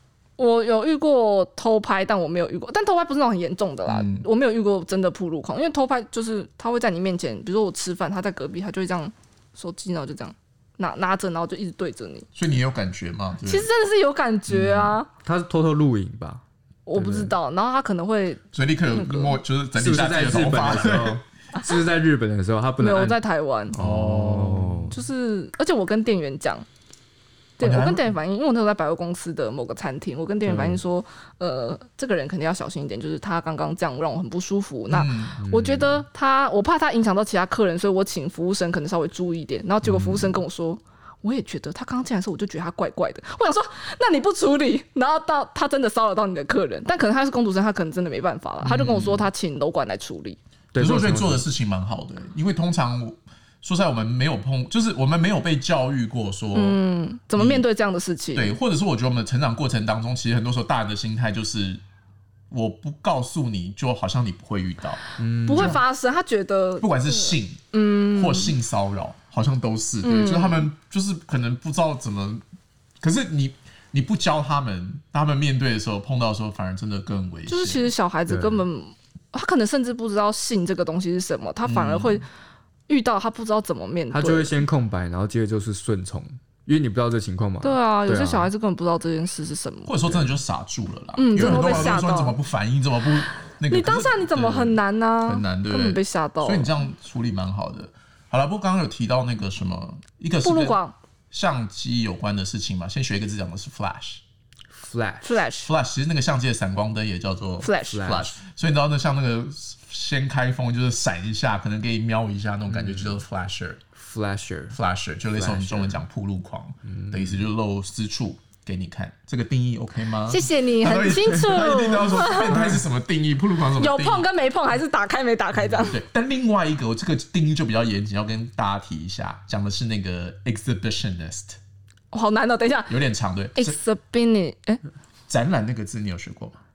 我有遇过偷拍，但我没有遇过。但偷拍不是那种很严重的啦，嗯我没有遇过真的铺路狂，因为偷拍就是他会在你面前，比如说我吃饭，他在隔壁，他就会这样手机，然后就这样拿拿着，然后就一直对着你。所以你也有感觉吗？嗯对不对其实真的是有感觉啊，他是偷偷录影吧？我不知道。然后他可能会所以立刻有嗯默，就是整是理不一是下在自日己头本发的。时候？ 是不是在日本的时候他不没能有我按？在台湾，哦，就是而且我跟店员讲。对，哦你还我跟店员反映，因为我那时候在百货公司的某个餐厅，我跟店员反嗯映说，呃，这个人肯定要小心一点，就是他刚刚这样让我很不舒服。那嗯我觉得他，我怕他影响到其他客人，所以我请服务生可能稍微注意一点。然后结果服务生跟我说，我也觉得他刚刚进来的时候，我就觉得他怪怪的。我想说，那你不处理，然后到他真的骚扰到你的客人，但可能他是工读生，他可能真的没办嗯法了，他就跟我说他请楼管来处理。对可是我觉得这种做的事情蛮好的、因为通常我说实在，我们没有碰，就是我们没有被教育过说，嗯，怎么面对这样的事情？对，或者是我觉得我们的成长过程当中，其实很多时候大人的心态就是。我不告诉你，就好像你不会遇到，嗯不会发生。他觉得不管是性，嗯，或性骚扰，好像都是，嗯对，就是他们就是可能不知道怎么，可是你你不教他们，他们面对的时候碰到的时候，反而真的更危险。就是其实小孩子对根本他可能甚至不知道性这个东西是什么，他反而会遇到他不知道怎么面对。嗯他就会先空白，然后接着就是顺从，因为你不知道这情况嘛。对啊，有对些啊小孩子根本不知道这件事是什么。或者说真的就傻住了啦。嗯有真的很多会人吓都说到你怎么不反应，怎么不那 个？你当下可是你怎么对很难呢、很难对不对根本被吓到所以。你这样处理蛮好的。好了，不过刚刚有提到那个什么，一个是布鲁跟广相机有关的事情嘛，先学一个字讲的是 flash。 ，flash， flash flash 其实那个相机的闪光灯也叫做 Flash flash，所以你知道那像那个先开封就是闪一下，可能给你瞄一下那种感觉，就叫做 flasher。 flasher， flasher 就类似我们中文讲铺路狂的意思，就是露私处给你看。这个定义 OK 吗？谢谢你，他都很一清楚。他一定都要说变态是什么定义，铺路狂是什么定 有义碰跟没碰，还是打开没打开 这样？对，但另外一个，我这个定义就比较严谨，要跟大家提一下，讲的是那个 exhibitionist，哦好难哦，等一下有点长，对，这，exhibit，哎，展览那个字你有学过吗？